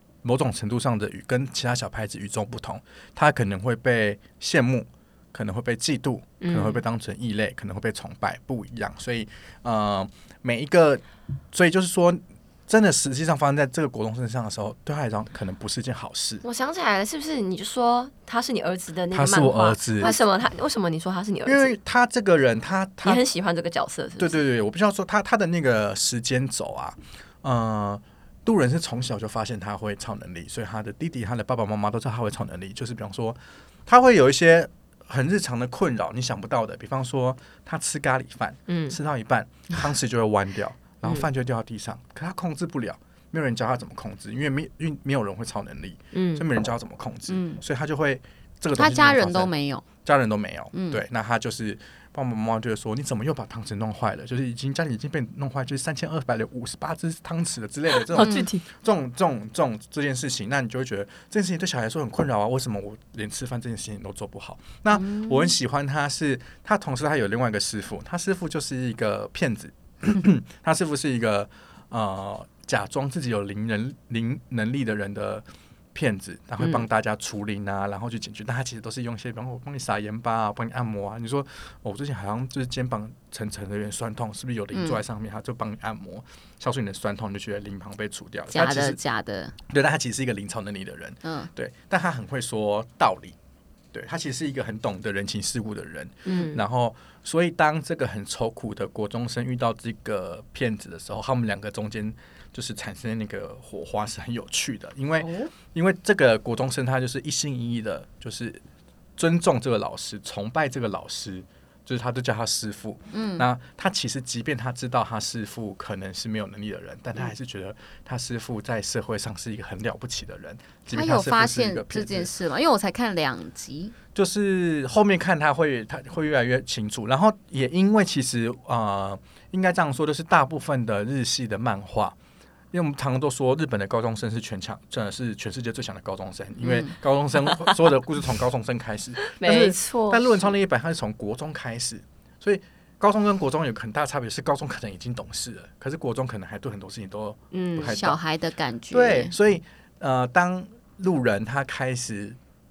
某种程度上的与跟其他小孩子与众不同。他可能会被羡慕，可能会被嫉妒，嗯可能会被当成异类，可能会被崇拜，不一样。所以，呃，每一个，所以就是说，真的实际上发生在这个国中身上的时候，对他来讲可能不是一件好事。我想起来了，是不是？你就说他是你儿子的那个他漫画？是我儿子为什么他？为什么你说他是你儿因子？为他这个人，他你他很喜欢这个角色，是不对是？对对，我必须要说他他的那个时间轴啊，呃，路人是从小就发现他会超能力，所以他的弟弟、他的爸爸妈妈都知道他会超能力。就是比方说，他会有一些很日常的困扰，你想不到的。比方说，他吃咖喱饭，嗯，吃到一半，汤匙就会弯掉，嗯然后饭就会掉到地上，可他控制不了，没有人教他怎么控制，因为没因为没有人会超能力，嗯所以没人教他怎么控制，嗯所以他就会这个东他西就会家人发都生没有，家人都没有，嗯对，那他就是爸爸妈妈就会说，你怎么又把汤匙弄坏了？就是已经家里已经被弄坏，就是三千二百五十八只汤匙了之类的这种、具体。这种这种这种这件事情，那你就会觉得这件事情对小孩来说很困扰啊，为什么我连吃饭这件事情都做不好？那嗯我很喜欢他是，他同时他有另外一个师傅，他师傅就是一个骗子， 他师傅是一个呃假装自己有灵能灵能力的人的。骗子，他会嗯帮大家除灵啊，然后去解决。但他其实都是用一些，比方说我帮你撒盐巴啊，帮你按摩啊。你说、哦我最近好像就是肩膀层层的有点酸痛，是不是有灵坐在上面？他就帮你按摩，消除你的酸痛，你就觉得灵旁被除掉了。假他其的实假的，对，但他其实是一个临床能力的人，嗯，对，但他很会说道理，对他其实是一个很懂得人情世故的人，嗯，然后所以当这个很愁苦的国中生遇到这个骗子的时候，他们两个中间就是产生那个火花是很有趣的，因为、哦因为这个国中生他就是一心一意的，就是尊重这个老师，崇拜这个老师。就是他都叫他师傅，嗯，那他其实即便他知道他师傅可能是没有能力的人，但嗯他还是觉得他师傅在社会上是一个很了不起的人。即他便有师发傅是一现个这骗件子，事吗？因为我才看两集，就是后面看他会他会越来越清楚。然后也因为其实呃，应该这样说，就是大部分的日系的漫画。因为我们常常都说日本的高中生是全强，真的是全世界最强的高中生，因为高中生所有的故事从高中生开始，但是没错。但《路人超能力一百》它是从国中开始，所以高中跟国中有很大差别，是高中可能已经懂事了，可是国中可能还对很多事情都不嗯，太小懂。孩的感觉，对，，所以呃，当路人他开始